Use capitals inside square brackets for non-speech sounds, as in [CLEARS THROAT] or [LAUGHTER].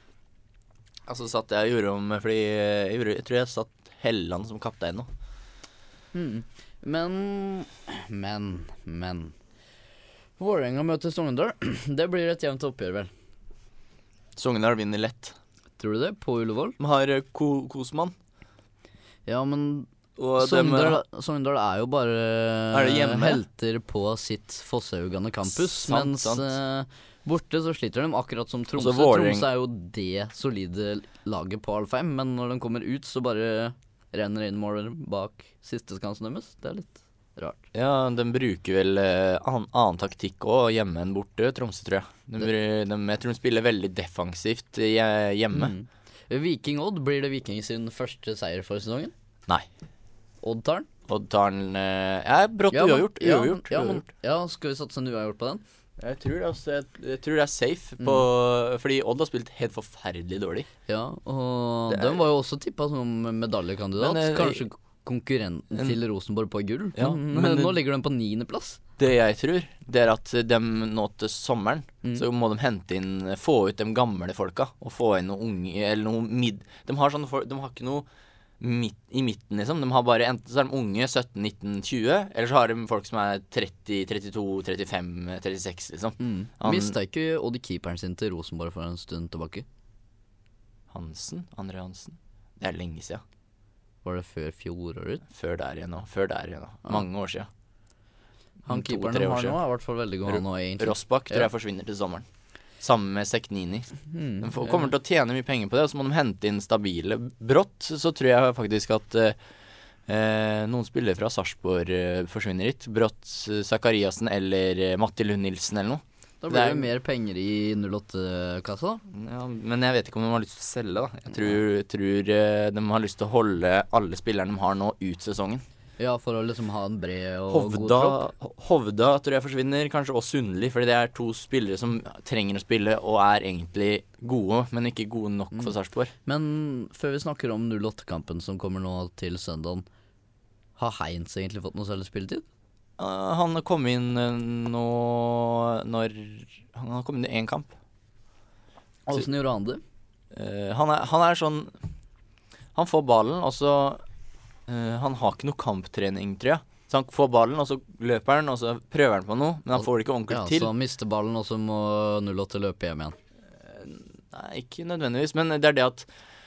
Altså satt jeg og gjorde om Fordi jeg, gjorde, jeg tror jeg satt Helland som kaptein nå. Mm. Men Men, men Vålerenga møter Sogndal. [CLEARS THROAT] Det blir et jevnt oppgjør, vel. Sogndal vinner lett. Tror du det? På Ullevål? De har Kosmann Ko Kosman. Ja, men Og Sogndal, Sogndal er jo bare Er helter på sitt Fosshaugane campus, Sant, mens sant. eh, borte så sliter de akkurat som Tromsø. Altså, Tromsø er jo det solide laget på Alfheim, men når de kommer ut, så bare renner inn måler bak sisteskansen deres. Det er litt rart. Ja, de bruker vel eh, annen, annen taktikk òg, hjemme enn borte, Tromsø, tror jeg. De, de, jeg tror de spiller veldig defensivt eh, hjemme. Mm. Viking Odd, blir det Viking sin første seier for sesongen? Nei. Odd tar den? Odd tar den eh, Ja, brått Ja, men- uavgjort. ja, Uavgjort. Ja, men, uavgjort. ja, skal vi satse en uavgjort på den? Jeg tror det, altså, jeg, jeg tror det er safe, på, fordi Odd har spilt helt forferdelig dårlig. Ja, og Det er- den var jo også tippa som medaljekandidat. Men, eh, Kanskje konkurrenten en- til Rosenborg på gull. Ja, men, men- [LAUGHS] nå ligger den på niendeplass. Det jeg tror, det er at de nå til sommeren Mm. så må de hente inn Få ut de gamle folka, og få inn noen unge Eller noe mid... De har sånne folk De har ikke noe midt, i midten, liksom. De har bare Enten så er de unge 17, 19, 20, eller så har de folk som er 30, 32, 35, 36, liksom. Mm. Han- Mista ikke Oddy keeperen sin til Rosenborg for en stund tilbake? Hansen? André Hansen? Det er lenge siden. Var det før fjoråret? Før der igjen nå. Før der igjen nå. Mange år siden. Han keeperen de har nå, er i hvert fall veldig god, òg. Rossbakk tror jeg forsvinner til sommeren. Sammen med Seknini. Mm. De får, kommer til å tjene mye penger på det, og så må de hente inn stabile. Brått så tror jeg faktisk at eh, eh, noen spillere fra Sarpsborg eh, forsvinner hit. Brått eh, Zakariassen eller eh, Matti Lund Nilsen eller noe. Da det blir er- det mer penger i 08-kassa. Ja, men jeg vet ikke om de har lyst til å selge, da. Jeg tror, tror eh, de har lyst til å holde alle spillerne de har nå, ut sesongen. Ja, for å liksom ha en bred og god tropp. Hovda tror jeg forsvinner, kanskje også Sundli, fordi det er to spillere som trenger å spille og er egentlig gode, men ikke gode nok for Sarpsborg. Men før vi snakker om 08-kampen som kommer nå til søndagen, har Heinz egentlig fått noe særlig spilletid? Uh, han kom inn uh, nå når Han har kommet inn i én kamp. Åssen gjorde han det? Uh, han, er, han er sånn Han får ballen, og så uh, Han har ikke noe kamptrening, tror jeg. Så han får ballen, og så løper han, og så prøver han på noe, men han får det ikke ordentlig Ja, til. Så han mister ballen, og så må 08 løpe hjem igjen. Nei, ikke nødvendigvis, men det er det at